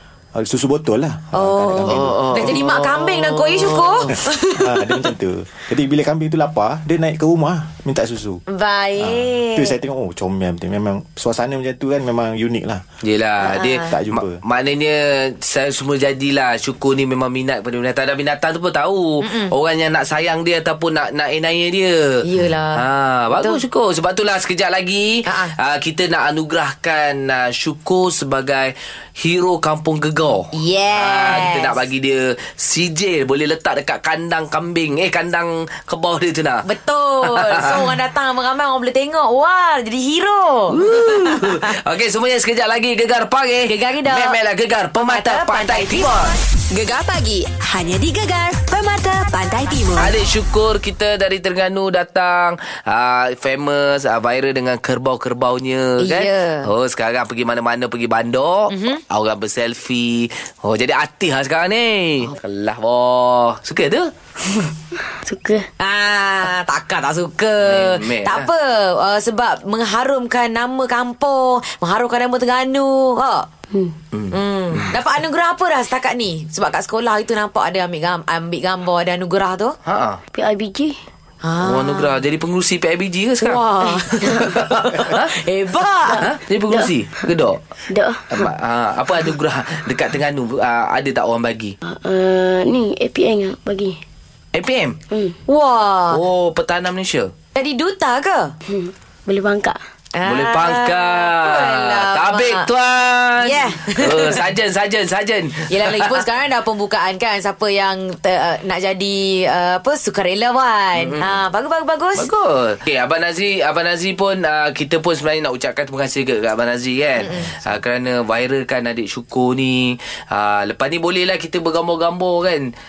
uh, Susu botol lah oh. Anak kambing tu dah jadi mak kambing dah koi syukur. ha, Dia macam tu Jadi bila kambing tu lapar Dia naik ke rumah Minta susu Ha. Baik. Tu saya tengok Oh comel betul. Memang suasana macam tu kan Memang unik lah Ah, Yelah dia Tak jumpa. Ma- maknanya saya semua jadilah syukur ni memang minat pada binatang dan binatang tu pun tahu Mm-mm. orang yang nak sayang dia ataupun nak nak enaya dia. Yelah. Ha bagus Betul. syukur sebab itulah sekejap lagi Ha-ha. uh, kita nak anugerahkan uh, syukur sebagai hero kampung gegau. Yes. Ah, kita nak bagi dia sijil boleh letak dekat kandang kambing eh kandang kebau dia tu nak. Betul. So orang datang ramai-ramai orang boleh tengok. Wah, jadi hero. Okey semuanya sekejap lagi gegar pagi. Gegar kita. Memelah gegar Pemata pemata Pantai pantai timur. Gegar pagi hanya di Gegar Permata Pantai Timur. Adik syukur kita dari Terengganu datang uh, famous uh, viral dengan kerbau-kerbaunya kan. Ya. Oh sekarang pergi mana-mana pergi bandar mm-hmm. orang berselfie. Oh jadi artis lah sekarang ni. Oh. Kelah boh. Suka tu? Suka. Ah, takkan tak suka. Memek tak lah. apa. Uh, sebab mengharumkan nama kampung, mengharumkan nama Terengganu. Ha. Hmm. hmm. Dapat anugerah apa dah setakat ni? Sebab kat sekolah itu nampak ada ambil gam- ambil gambar ada anugerah tu. Ha. Ha ah. PIBG. Oh, anugerah jadi pengurusi PIBG ke sekarang? Wah. ha? Hebat. ha? Jadi pengurusi? Gedok? Dah. Apa, ah, apa anugerah dekat Terengganu uh, ada tak orang bagi? Uh, ni APN lah bagi. APM? Hmm. Wah. Oh, Pertahanan Malaysia. Jadi duta ke? hmm. Boleh bangkak. Boleh Ah, pangkat alamak. Tabik tuan Yeah. oh, Sajen, sajen, sajen Yelah lagi pun sekarang dah pembukaan kan Siapa yang ter, uh, nak jadi uh, apa sukarelawan Hmm. mm-hmm. ha, Bagus, bagus, bagus Bagus okay, Abang Nazri Abang Nazri pun uh, Kita pun sebenarnya nak ucapkan Terima kasih ke, ke Abang Nazri kan mm-hmm. uh, Kerana viralkan adik syukur ni uh, Lepas ni bolehlah kita bergambar-gambar kan